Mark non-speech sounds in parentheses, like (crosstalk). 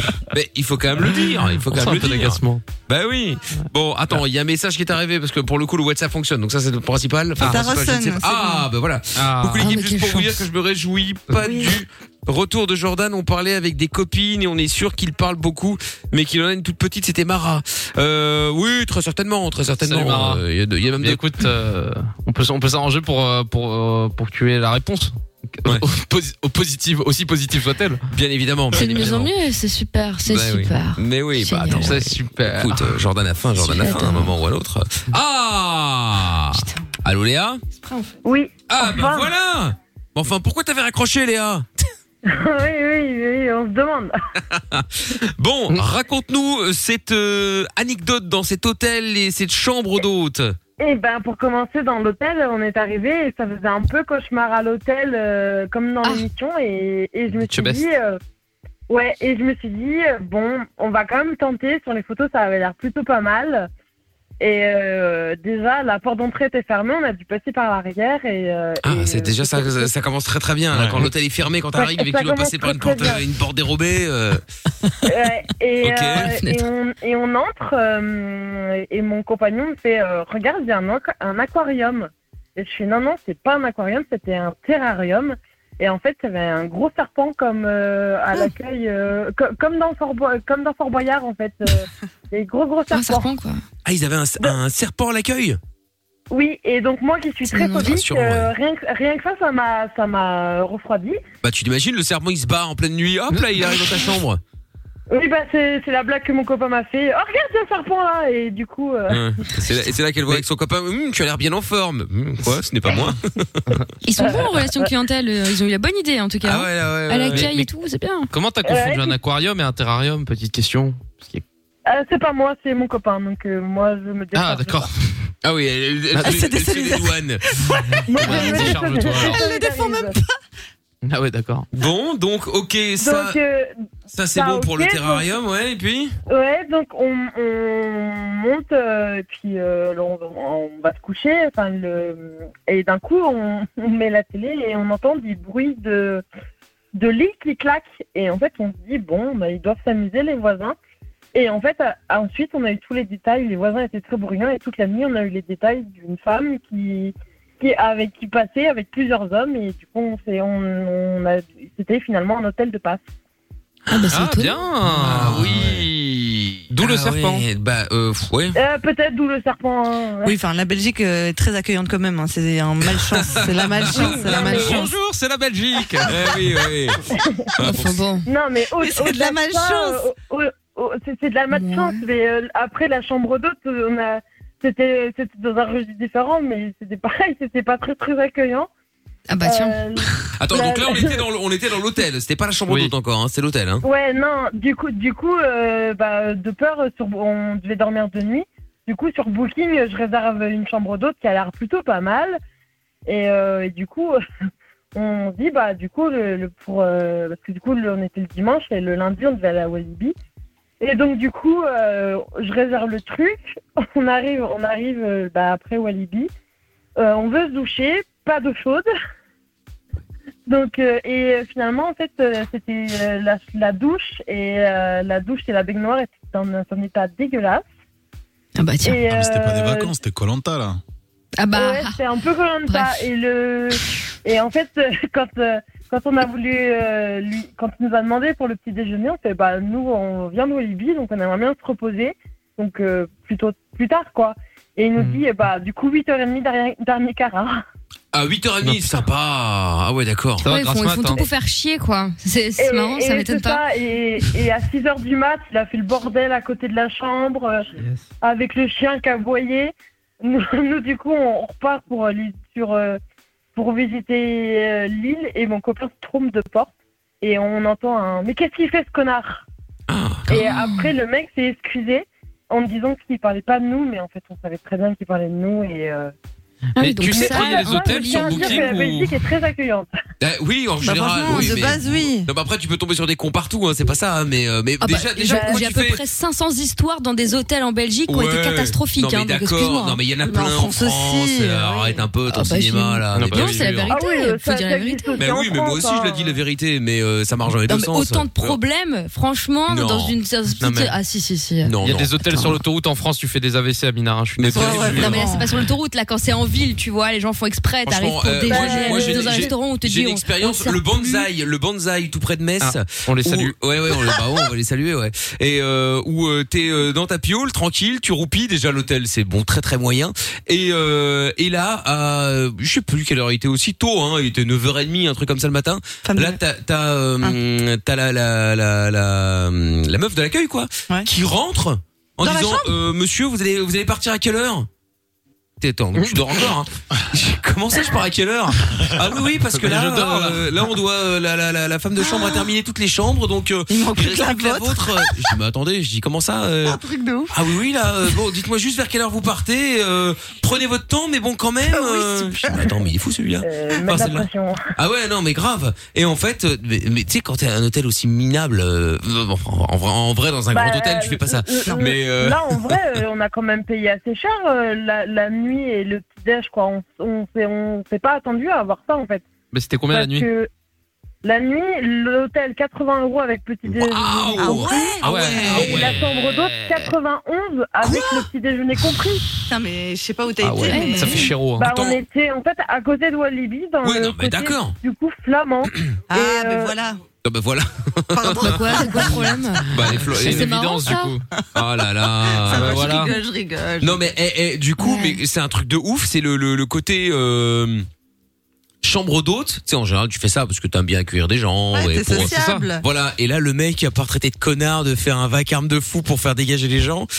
Mais il faut quand même le dire. Il faut on quand sent même un le peu dire. d'agacement. Ah. Bah oui. Bon, attends, il y a un message qui est arrivé parce que pour le coup, le WhatsApp fonctionne. Donc ça, c'est le principal. Enfin, Ça le principal, je ne sais ressonne, pas. c'est Ah, bah voilà. Ah. Coucou l'équipe, Ah, mais juste pour quelle vous dire chance. que je me réjouis pas Oui. du retour de Jordan. On parlait avec des copines et on est sûr qu'il parle beaucoup, mais qu'il en a une toute petite, c'était Mara. Euh, oui, très certainement, très certainement. Salut, Mara. Euh, Il y a de- il y, a même Mais des... écoute, euh, on peut, s- on peut s'arranger pour, euh, pour, euh, pour que tu aies la réponse. Ouais. (laughs) Au, posi- au positif, aussi positive soit-elle. Bien évidemment. C'est de bien mieux en évidemment. mieux, c'est super, c'est Bah oui. super. Mais oui, bah Génial. attends. C'est super. Écoute, euh, Jordan a faim, Jordan a faim à un J'adore. moment ou à l'autre. Ah Putain. Allô Léa Oui, Ah bah Enfin. voilà Enfin, pourquoi t'avais (laughs) raccroché Léa oui, oui, oui, on se demande. Bon, Mm. raconte-nous euh, cette euh, anecdote dans cet hôtel et cette chambre d'hôte. Eh ben, pour commencer, dans l'hôtel, on est arrivé et ça faisait un peu cauchemar à l'hôtel, euh, comme dans Ah. l'émission. Et, et je me Tu suis baisses. dit, euh, ouais, et je me suis dit, euh, bon, on va quand même tenter. Sur les photos, ça avait l'air plutôt pas mal. Et euh, déjà, la porte d'entrée était fermée, on a dû passer par l'arrière. Et, euh, Ah, et, c'est déjà euh, ça, c'était- ça, ça commence très très bien. là, Ouais. quand l'hôtel est fermé, quand t'arrives Ouais, et que ça tu dois commence passer par une très, porte, très bien. euh, une porte dérobée. euh, Ouais, et, (laughs) Ok. euh, La et, fenêtre. on, et on entre, euh, et mon compagnon me fait euh, Regarde, il y a un, aqua- un aquarium. Et je suis Non, non, c'est pas un aquarium, c'était un terrarium. Et en fait, il y avait un gros serpent comme euh, Ah. à l'accueil, euh, co- comme, dans Fort Bo- comme dans Fort Boyard, en fait. (laughs) euh, des gros, gros Un serpents. serpent, quoi. Ah, ils avaient un, un serpent à l'accueil Oui, et donc moi qui suis C'est très mon phobique, Rassurant, euh, rien, que, rien que ça, ça m'a ça m'a refroidi. Bah, tu t'imagines, le serpent il se barre en pleine nuit, hop là, il arrive dans ta chambre. Oui, bah, c'est c'est la blague que mon copain m'a fait. Oh, regarde, il y a un serpent là Et du coup. euh, Ah. Ouais. C'est là- Et c'est là, qu'elle voit avec son copain Hum, Tu as l'air bien en forme. Hum, quoi, ce n'est pas moi Ils sont bons en relation clientèle, euh, ils ont eu la bonne idée en tout cas. hein. Ah ouais, ouais, À ouais. l'accueil mais- et tout, c'est bien. Comment t'as confondu un aquarium et un terrarium Petite question. Parce qu'il y a- Euh, c'est pas moi, c'est mon copain. Donc euh, moi, je me décharge. Ah, d'accord. Ah oui, elle, elle, Ah, elle- c'est elle se désolé. dédouane. Moi, Ouais, je me décharge-toi, désolidarise. alors. Elle le défend même Ah ouais, d'accord. Bon, donc, ok, ça, Donc, euh, ça c'est ça, bon pour ok, le terrarium, ouais, et puis ouais, donc on, on monte, euh, et puis euh, on, on va se coucher. Enfin, le... Et d'un coup, on, (laughs) on met la télé et on entend du bruit de, de lit qui claque. Et en fait, on se dit, bon, bah, ils doivent s'amuser, les voisins. Et en fait, euh, ensuite, on a eu tous les détails. Les voisins étaient très bruyants et toute la nuit, on a eu les détails d'une femme qui, qui avec qui passait avec plusieurs hommes. Et du coup, on, s'est- on, on a, c'était finalement un hôtel de passe. Ah, bah c'est Ah, étonnant. bien Ah, Oui D'où le Ah serpent. ouais. Bah, euh, pff, ouais. Euh, Peut-être d'où le serpent. hein. Oui, enfin, la Belgique euh, est très accueillante quand même. hein. C'est un malchance. (laughs) C'est la malchance. C'est la malchance. Ah, Bonjour, c'est la Belgique. Eh oui, oui. oui. Ah, pour- Enfin bon. Non, mais au- Mais c'est au-delà de la malchance. ça, euh, au- au- c'est c'est de la malchance. Mais euh, après la chambre d'hôte, euh, on a, c'était, c'était dans un registre différent, mais c'était (laughs) pareil, c'était pas très très accueillant. Ah bah tiens. Euh, Attends, Bah, donc là, on était dans, le- on était dans l'hôtel. C'était pas la chambre Oui. d'hôte encore, hein, c'est l'hôtel. Hein. ouais, non, du coup, du coup, euh, bah, de peur, euh, sur, on devait dormir de nuit. Du coup, sur Booking, euh, je réserve une chambre d'hôte qui a l'air plutôt pas mal. Et, euh, et du coup, (laughs) on dit bah du coup le, le- pour euh, parce que du coup le- on était le dimanche et le lundi on devait aller à Walibi et donc du coup euh, je réserve le truc (laughs) on arrive on arrive euh, bah, après Walibi Euh, on veut se doucher pas d'eau chaude (laughs) donc euh, et euh, finalement en fait euh, c'était euh, la, la douche et euh, la douche et la baignoire étaient dans un état dégueulasse Ah bah tiens. et Ah, mais c'était pas des euh, vacances, c'était Colanta là. Ah bah. Ouais, c'est un peu comme ça. Bref. Et le et en fait euh, (laughs) quand euh, quand on a voulu euh, lui quand il nous a demandé pour le petit déjeuner, on fait bah nous on vient de Walibi donc on aimerait bien se reposer donc euh, plutôt plus tard quoi. Et il nous Hmm. Mhm. dit eh bah du coup 8h30 dernier, dernier quart. hein. À 8h30, sympa. Ah ouais, d'accord. Ça va, Ouais, ils grâce font, ils mat, font hein. tout pour faire chier quoi. C'est c'est Et- marrant, et ça m'étonne c'est pas. ça, et, et à 6h du mat, il a fait le bordel à côté de la chambre euh, avec le chien qui aboyait. Nous, (laughs) nous, du coup, on repart pour, euh, l'île- sur, euh, pour visiter euh, l'île et mon copain se trompe de porte. Et on entend un Mais qu'est-ce qu'il fait ce connard Ah. Et après, le mec s'est excusé en me disant qu'il parlait pas de nous, mais en fait, on savait très bien qu'il parlait de nous. Et, euh, Ah Mais oui, donc tu sais ça, qu'il y a des moi, je hôtels tiens sur à dire que La Booking Belgique ou est très accueillante. Eh oui, en Bah, général. franchement, oui, de mais- base, oui. Non, mais après, tu peux tomber sur des cons partout, hein, c'est pas ça, hein, mais, euh, mais Ah bah, déjà, déjà, j'ai- pourquoi j'ai à tu peu fais- près 500 histoires dans des hôtels en Belgique qui ont été Ouais. catastrophiques. Non, mais hein, donc excuse-moi. d'accord. Non, mais il y en a Mais plein en en France. France aussi, euh, ouais. Arrête un peu ton Ah bah, cinéma, j'ai- là. Ah mais bah bien Non, c'est la sûr. vérité. faut ça- dire ça la vérité. existe aussi Mais en oui, mais moi France, aussi, hein. je l'ai dit la vérité, mais euh, ça marche dans les Non, deux mais sens. autant de problèmes, franchement, Non. dans une. dans- Non, mais- Ah si, si, si. Non, il y a non. des hôtels sur l'autoroute en France, tu fais des AVC à Minara, je suis Mais désolé. pas- ouais, Non mais là c'est pas sur l'autoroute là quand c'est en ville tu vois les gens font exprès t'arrives Franchement, pour euh, déjeuner moi, j'ai- moi, j'ai- dans un j'ai- restaurant où on te J'ai dit une on- on expérience, sert le plus. bonsaï, le bonsaï tout près de Metz. Ah, On les salue. Où- ouais, ouais, on, les- bah, ouais, on va les saluer, ouais. Et euh, où euh, t'es euh, dans ta piole, tranquille, tu roupies. Déjà, l'hôtel, c'est bon, très très moyen. Et, euh, et là, à, euh, je sais plus quelle heure il était, aussi tôt, hein, il était 9h30, un truc comme ça le matin. Femme Là, de- t'as t'as, Ah. euh, t'as la, la, la, la, la meuf de l'accueil, quoi, Ouais. qui rentre en Dans la disant chambre euh, Monsieur, vous allez, vous allez partir à quelle heure T'es- Attends, tu dors encore hein. Comment ça, je pars à quelle (laughs) heure Ah oui, oui, parce que là, Je dors, là. euh, là, on doit euh, la, la, la, la femme de chambre a terminé toutes les chambres, donc euh, Il manque il plus que reste la plus que la vôtre. vôtre. je dis mais attendez, je dis comment ça euh, Un truc de ouf. Ah oui, oui, là, euh, bon, dites-moi juste vers quelle heure vous partez. euh, prenez votre temps, mais bon, quand même. Ah oui, euh, je dis, mais attends, mais il est fou celui-là. Euh, mettre la celle-là. pression. Ah ouais, non, mais grave. Et en fait, euh, mais, mais tu sais, quand t'es à un hôtel aussi minable, euh, bon, en, vrai, en vrai, dans un Bah, grand hôtel, tu fais pas ça. euh, Mais euh, Là, en vrai, euh, on a quand même payé assez cher euh, la, la nuit et le petit-déj, quoi. On, on, s'est- on s'est pas attendu à avoir ça, en fait. Mais c'était combien la Parce nuit que la nuit, l'hôtel, 80 euros avec petit-déj. Waouh Ah ouais Ah ouais, ah Et la ouais. chambre d'hôte, 91 avec le petit déjeuner compris. Putain, mais je sais pas où t'as Ah été. ouais, mais- ça fait chéro. Bah, Attends. on était en fait à côté de Walibi dans hein. Ouais, le non, mais côté, d'accord. du coup (coughs) flamand. Ah, Et, mais euh, voilà. Ah bah voilà. Pardon. Bah quoi c'est quoi (laughs) le problème Bah, les flo- C'est et- une c'est marrant, évidence du ça. coup. Oh là Ça bah va, là. je voilà. rigole, je rigole. Non mais eh, eh, du coup, Ouais. mais c'est un truc de ouf. C'est le, le, le côté. euh, Chambre d'hôte, tu sais, en général, tu fais ça parce que t'aimes bien accueillir des gens. Ouais, et t'es pour- sociable. Voilà, et là, le mec, il a pas retraité de connard de faire un vacarme de fou pour faire dégager les gens.